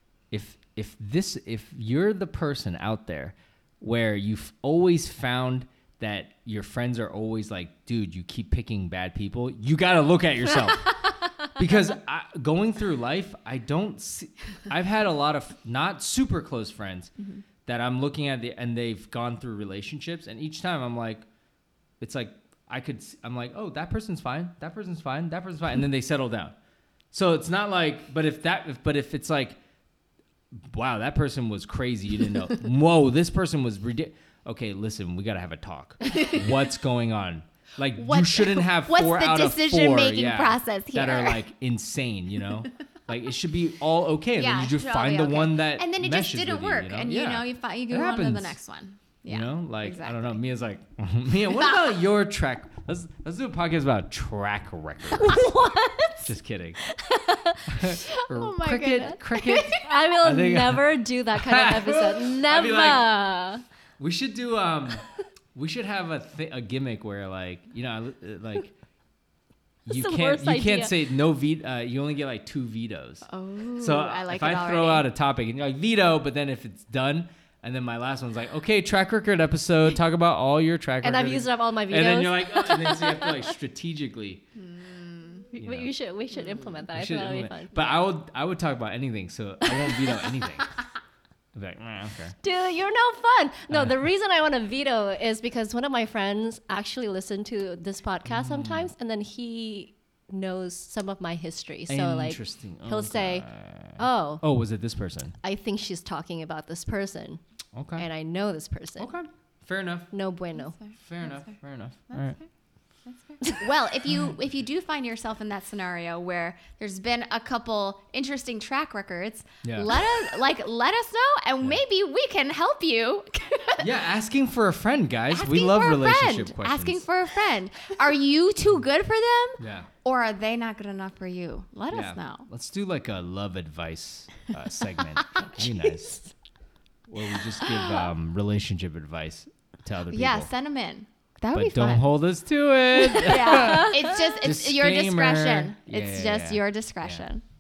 if if this, if you're the person out there where you've always found that your friends are always like, dude, you keep picking bad people, you gotta look at yourself. because I, going through life, I don't see, I've had a lot of not super close friends Mm-hmm. that I'm looking at the, and they've gone through relationships, and each time I'm like, it's like I could s- I'm like, oh, that person's fine, that person's fine, that person's fine, and then they settle down. So it's not like, but if that, if, but if it's like, wow, that person was crazy, you didn't know. Whoa, this person was ridiculous. Okay, listen, we gotta have a talk. What's going on? Like you What's- shouldn't have what's four the out of four decision-making yeah, process that are here? like insane. You know, like it should be all okay. And then you it just should all find be the okay. one that and then it just meshes didn't with you, work, You, know? and you Yeah. know you fi- you It go on to the happens. next one. Yeah, You know, like I exactly. don't know. Mia's like, Mia, what about your track? Let's let's do a podcast about track records. what? Just kidding. oh my cricket, goodness. cricket. I will I think- never do that kind of episode. I'd Never. be like- We should do um, we should have a th- a gimmick where like you know uh, like you the can't worst you can't idea. say no veto. Uh, you only get like two vetoes. Oh, so I like if it I throw out already. a topic and you're like veto, but then if it's done. And then my last one's like, okay, track record episode. Talk about all your track. and I've record- used up all my videos. And then you're like, oh, and then so you have to like strategically. you But know, you should we should implement that. you I should think that would be implement- fun. But I would I would talk about anything, so I won't veto anything. I'd be like, "Mm, okay. Dude, you're no fun. No, the reason I want to veto is because one of my friends actually listened to this Mm. podcast sometimes, and then he knows some of my history. So like, Interesting. he'll say, Okay. "Oh, Oh, was it this person? I think she's talking about this person, Okay. and I know this person." okay. Fair enough. No bueno. Fair enough. Fair enough. That's All right. fair. That's fair. well, if you if you do find yourself in that scenario where there's been a couple interesting track records, Yeah. let us like let us know, and maybe we can help you. Yeah, asking for a friend, guys. Asking we love for a relationship friend. questions. Asking for a friend. Are you too good for them, Yeah. or are they not good enough for you? Let yeah. us know. Let's do like a love advice uh, segment. Oh, Be nice. Where we just give um, relationship advice to other people. Yeah, send them in. That would But be don't fun. hold us to it. yeah, it's just it's your Disclaimer. discretion. Yeah, it's yeah, just yeah. your discretion.